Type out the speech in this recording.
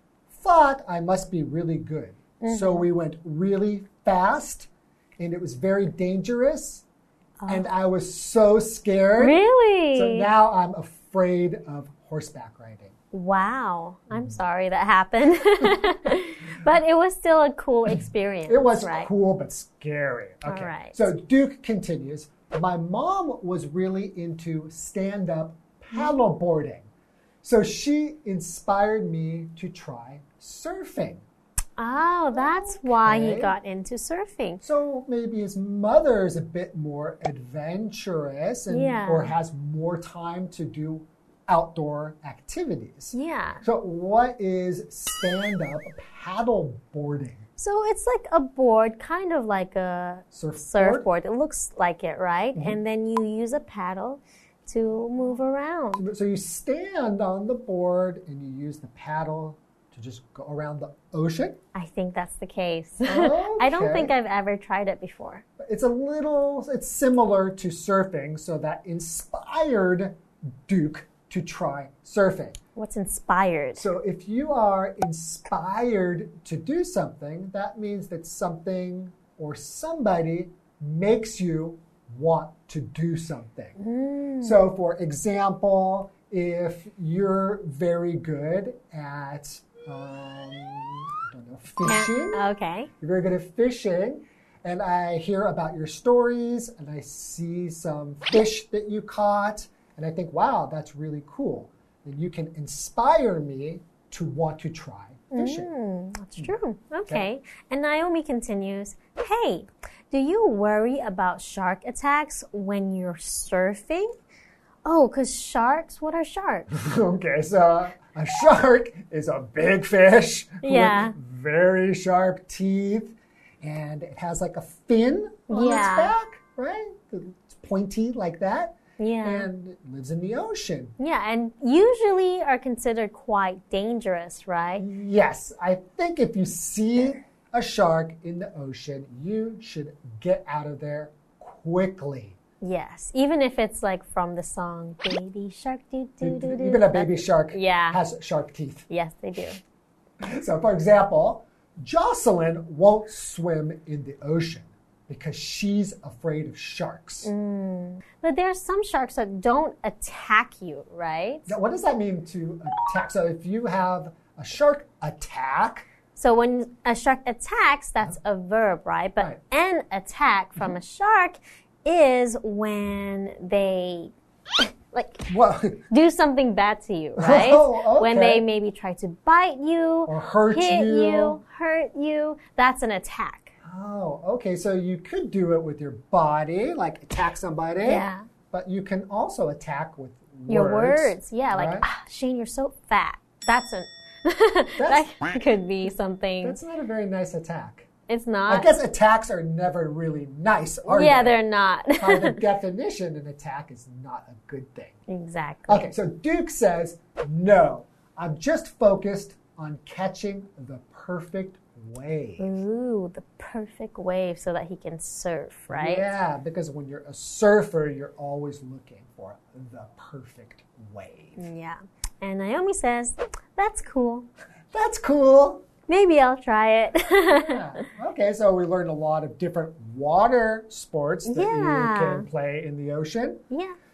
thought I must be really good. So we went really fast, and it was very dangerous, and I was so scared. Really? So now I'm afraid of horseback riding. wow. Mm-hmm. I'm sorry that happened. but it was still a cool experience. It was right? cool but scary. Okay. right. So Duke continues. My mom was really into stand up Mm-hmm. paddleboarding. So she inspired me to try surfing. Oh, that's why he Okay. got into surfing. So maybe his mother is a bit more adventurous and Yeah. or has more time to do outdoor activities. Yeah. So what is stand up paddleboarding? So it's like a board, kind of like a Surfboard? surfboard. It looks like it, right? Mm-hmm. And then you use a paddle to move around. So you stand on the board and you use the paddle to just go around the ocean. I think that's the case. I don't think Okay. I've ever tried it before. It's a little, it's similar to surfing, so that inspired Duke to try surfing. What's inspired? So if you are inspired to do something, that means that something or somebody makes you want to do something. So for example, if you're very good at um, I don't know, fishing, Okay. you're very good at fishing, and I hear about your stories and I see some fish that you caught, and I think, wow, that's really cool. And you can inspire me to want to try fishing. Hmm, that's true. Okay. And Naomi continues Hey, do you worry about shark attacks when you're surfing? Oh, because sharks? What are sharks? okay, so a shark is a big fish Yeah. with very sharp teeth, and it has like a fin on its Yeah. back, right? It's pointy like that, yeah. and it lives in the ocean. Yeah, and usually are considered quite dangerous, right? Yes, I think if you see a shark in the ocean, you should get out of there quickly. Yes, even if it's like from the song Baby Shark Doo Doo Doo Doo. Even a baby shark yeah. has sharp teeth. Yes, they do. So, for example, Jocelyn won't swim in the ocean because she's afraid of sharks. But there are some sharks that don't attack you, right? Now, what does that mean to attack? So, if you have a shark attack, So when a shark attacks, that's a verb, right? But Uh-huh. Right. Mm-hmm. an attack from a shark is when they like well, do something bad to you, right? Oh, When okay. they maybe try to bite you Or hurt hit you. hurt you. That's an attack. oh, okay. So, you could do it with your body, like attack somebody. Yeah. But you can also attack with words. Your words, yeah, like right? ah, Shane, you're so fat. That's an that could be something. That's not a very nice attack. it's I not. guess attacks are never really nice, are Uh, yeah, they? they're not By the definition, an attack is not a good thing. exactly. Okay, so Duke says, no, I'm just focused on catching the perfect Mm, wave. Ooh, the perfect wave so that he can surf, right? Yeah, because when you're a surfer, you're always looking for the perfect wave. Yeah. And Naomi says, "That's cool. That's cool. Maybe I'll try it." Yeah. Okay, so we learned a lot of different water sports that Yeah. you can play in the ocean. yeah.